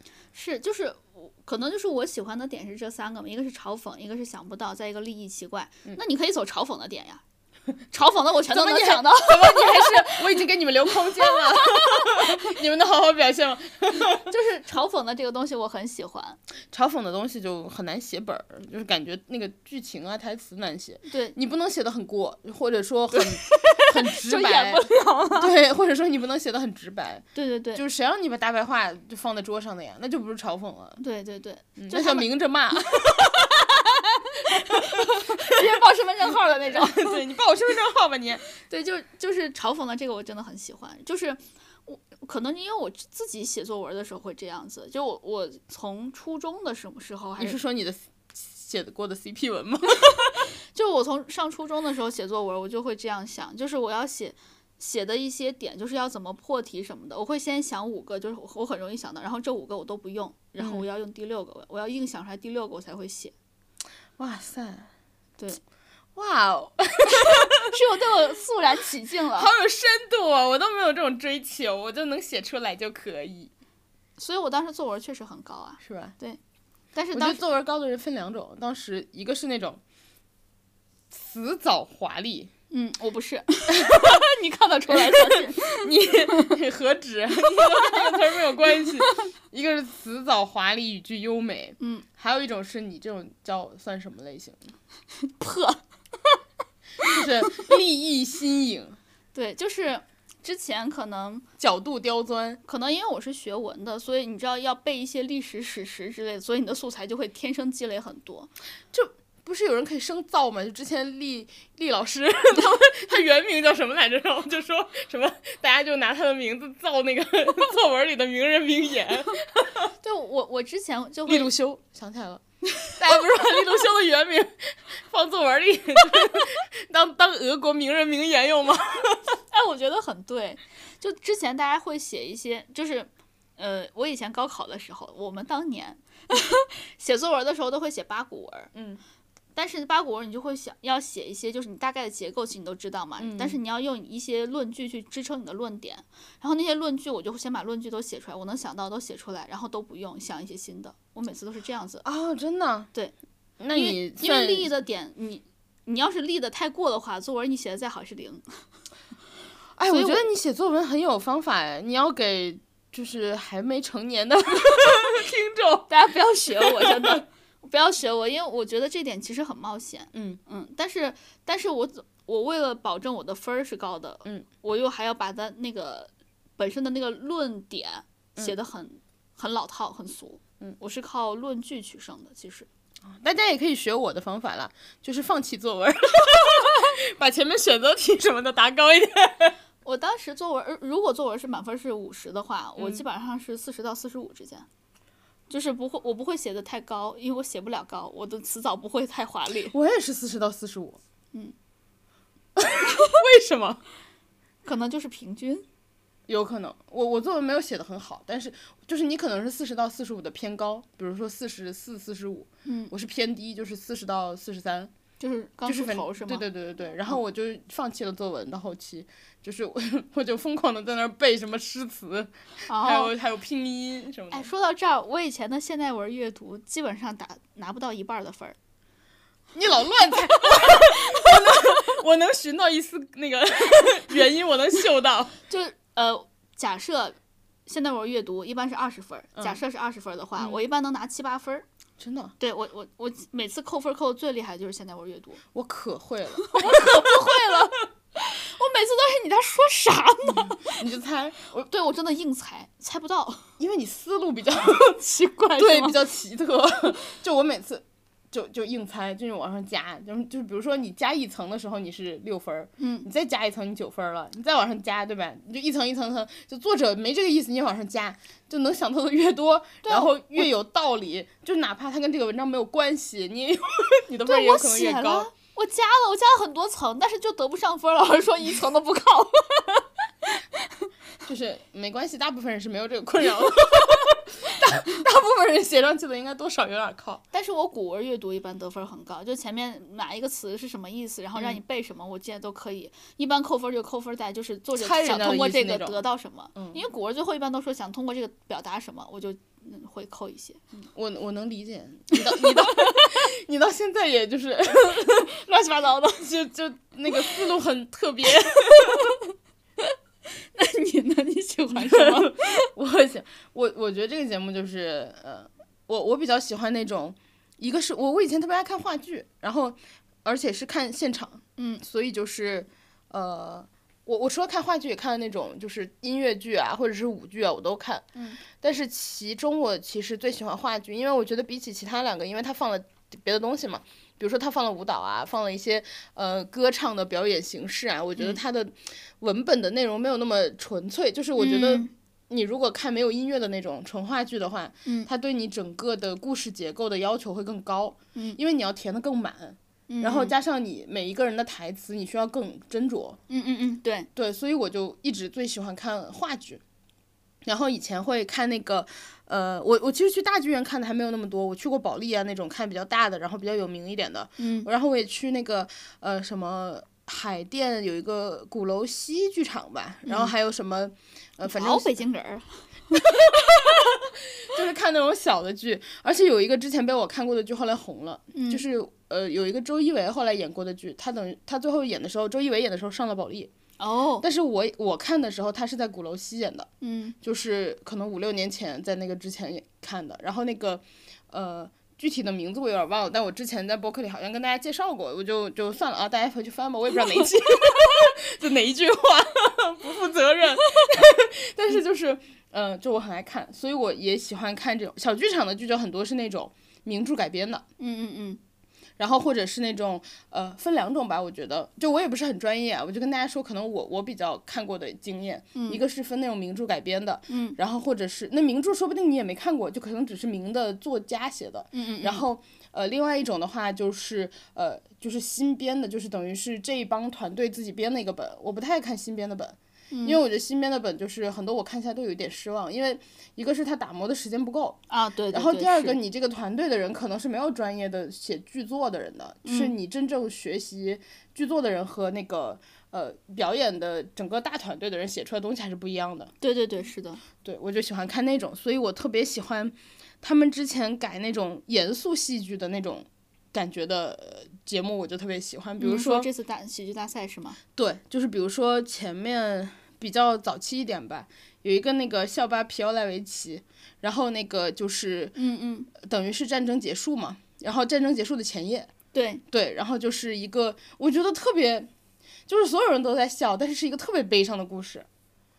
是，就是我可能就是我喜欢的点是这三个嘛，一个是嘲讽，一个是想不到，再一个利益奇怪。那你可以走嘲讽的点呀，嘲讽的我全都嗯怎么能你还 想到。怎么你还是我已经给你们留空间了， 你们能好好表现吗？就是嘲讽的这个东西我很喜欢，嘲讽的东西就很难写本儿，就是感觉那个剧情啊、台词难写。对，你不能写的很过，或者说很 很直就白演不，了了。对，或者说你不能写的很直白，对对对。就是谁让你把大白话就放在桌上嗯的呀？那就不是嘲讽了， 对对对，嗯就那他叫们明着骂。直接报身份证号的那 种。对你报我身份证号吧 你。对，就就是嘲讽的这个，我真的很喜欢。就是我可能因为我自己写作文的时候会这样子，就我我从初中的什么时候还你是是说你的写的过的 CP 文吗？ 就我从上初中的时候写作文，我就会这样想，就是我要写写的一些点，就是要怎么破题什么的，我会先想五个，就是我我很容易想到，然后这五个我都不用，然嗯后我要用第六个，我我要硬想出来第六个我才会写，哇塞，对， 哇哦，是我对我肃然起敬了好。有深度啊！我都没有这种追求，我就能写出来就可以，所以我当时作文确实很高啊，是吧？但是我觉当得时作文高的人分两种，当时一个是那种辞藻华丽，嗯，我不 是，你看得出来，相信你何止，啊 你都跟这个词儿没有关系。一个是辞藻华丽，语句优美，嗯，还有一种是你这种叫算什么类型？ 破。就是立意新颖，对，就是之前可能角度刁钻，可能因为我是学文的，所以你知道要背一些历史史实之类的，所以你的素材就会天生积累很多。不是有人可以生造吗？就之前厉厉老师， 他们他原名叫什么来着？然后就说什么，大家就拿他的名字造那个 作文里的名人名言。对我，我之前就利会路修想起来了， 大家不是把利路修的原名放作文里， 当当俄国名人名言用吗？哎，我觉得很对。就之前大家会写一些，就是，呃，我以前高考的时候，我们当年 写作文的时候都会写八股文儿，嗯，但是八股文儿你就会想要写一些，就是你大概的结构其实你都知道嘛，嗯但是你要用一些论据去支撑你的论点。然后那些论据，我就会先把论据都写出来，我能想到都写出来，然后都不用想一些新的。我每次都是这样子，啊、真的？对，那因为你因为算立的点你。你要是立的太过的话，作文你写的再好是零。哎，所我以觉我得你写作文很有方法哎，你要给就是还没成年的 听众。大家不要学我，真的不要学我，因为我觉得这点其实很冒险。嗯嗯，但是但是我总我为了保证我的分儿是高的，嗯，我又还要把它那个本身的那个论点写得很、很老套、很俗。嗯，我是靠论据取胜的，其实大家也可以学我的方法啦，就是放弃作文， 把前面选择题什么的答高一点。我当时作文，呃如果作文是满分是五十的话，我嗯基本上是四十到四十五之间。就是不会，我不会写的太高，因为我写不了高，我的词藻不会太华丽。我也是四十到四十五，嗯， 为什么？可能就是平均。有可能，我我作文没有写的很好，但是就是你可能是四十到四十五的偏高，比如说四十四、四十五，嗯，我是偏低，就是四十到四十三，就是刚就是出反头是吗？嗯对对对对对。然后我就放弃了作文，到后期就是我我就疯狂的在那儿背什么诗词， 还哦，有还有拼音什么的哎，。说到这儿，我以前的现代文阅读基本上打拿不到一半儿的分儿。你老乱 猜，我能我能寻到一丝那个 原因，我能嗅到。就呃，假设现代文阅读一般是二十分儿，假设是二十分儿的话，我一般能拿七八分儿。真的，对我我我每次扣分儿扣的最厉害的就是现代文阅读，我我可会了，每次都是你在说啥呢？你就猜我，嗯对我真的硬猜，猜不到，因为你思路比较 奇怪对是吗比较奇特， 就我每次。就就硬猜，就是往上加，就是就是，比如说你加一层的时候你是六分儿，嗯你再加一层你九分儿了，你再往上加，对吧？你就一层一层层，就作者没这个意思，你往上加，就能想到的越多，啊然后越有道理，就哪怕它跟这个文章没有关系，你也有你的分儿对也有我可能越写高。了。我加了，我加了很多层，但是就得不上分儿。老师说一层都不靠，就是没关系，大部分人是没有这个困 扰的。大大部分人写上去的应该多少有点靠。但是我古文阅读一般得分很高，就前面哪一个词是什么意思，然后嗯让你背什么，我现在都可以。一般扣分就扣分在就是作者猜人想家的通过意思这那个种得到什么，嗯因为古文最后一般都说想通过这个表达什么，我就嗯会扣 一些，我我能理解你到你到你到现在也就是 乱七八糟的。就就那个思路很特别。那你呢？你喜欢什么？我想我我觉得这个节目就是呃，我我比较喜欢那种，一个是我我以前特别爱看话剧，然后而且是看现场，嗯，所以就是呃，我我除了看话剧，也看那种就是音乐剧啊，或者是舞剧啊，我都看，嗯，但是其中我其实最喜欢话剧，因为我觉得比起其他两个，因为它放了别的东西嘛，比如说他放了舞蹈啊，放了一些呃歌唱的表演形式啊，我嗯觉得他的文本的内容没有那么纯粹，就是我觉得嗯你如果看没有音乐的那种纯话剧的话，嗯它对你整个的故事结构的要求会更高，嗯因为你要填的更满，嗯然后嗯加上你每一个人的台词，你需要更斟酌， 嗯嗯嗯，对，对，所以我就一直最喜欢看话剧，然后以前会看那个，呃，我我其实去大剧院看的还没有那么多，我去过保利啊那种看比较大的，然后比较有名一点的，嗯，然后我也去那个呃什么海淀有一个鼓楼西剧场吧，然后嗯还有什么，呃，反正老北京人儿，就是看那种小的剧，而且有一个之前被我看过的剧后来红了，嗯就是呃有一个周一围后来演过的剧，他等于他最后演的时候，周一围演的时候上了保利，哦，但是我我看的时候他是在鼓楼西演的。嗯就是可能五六年前在那个之前也看的，然后那个，呃，具体的名字我有点忘了，但我之前在播客里好像跟大家介绍过，我就就算了啊，大家回去翻吧，我也不知道哪一期， 就哪一句话 不负责任， 但是就是，嗯、就我很爱看，所以我也喜欢看这种小剧场的剧，就很多是那种名著改编的，嗯嗯然后或者是那种呃分两种吧，我觉得就我也不是很专业啊，我就跟大家说，可能我我比较看过的经验，一个是分那种名著改编的，嗯，然后或者是那名著说不定你也没看过，就可能只是名的作家写的，嗯嗯嗯，然后呃另外一种的话就是呃就是新编的，就是等于是这一帮团队自己编的一个本，我不太爱看新编的本。嗯因为我觉得新编的本就是很多我看下来都有一点失望，因为一个是他打磨的时间不够，啊对，对然后对第二是个，你这个团队的人可能是没有专业的写剧作的人的，就是嗯你真正学习剧作的人和那个呃表演的整个大团队的人写出来的东西还是不一样的。对对对，是的，对我就喜欢看那种，所以我特别喜欢他们之前改那种严肃戏剧的那种感觉的呃节目，我就特别喜欢。比如您说说，这次大喜剧大赛是吗？对，就是比如说前面比较早期一点吧，有一个那个校巴皮奥莱维奇，然后那个就是嗯嗯，等于是战争结束嘛，然后战争结束的前夜，对，对，然后就是一个我觉得特别，就是所有人都在笑，但是是一个特别悲伤的故事。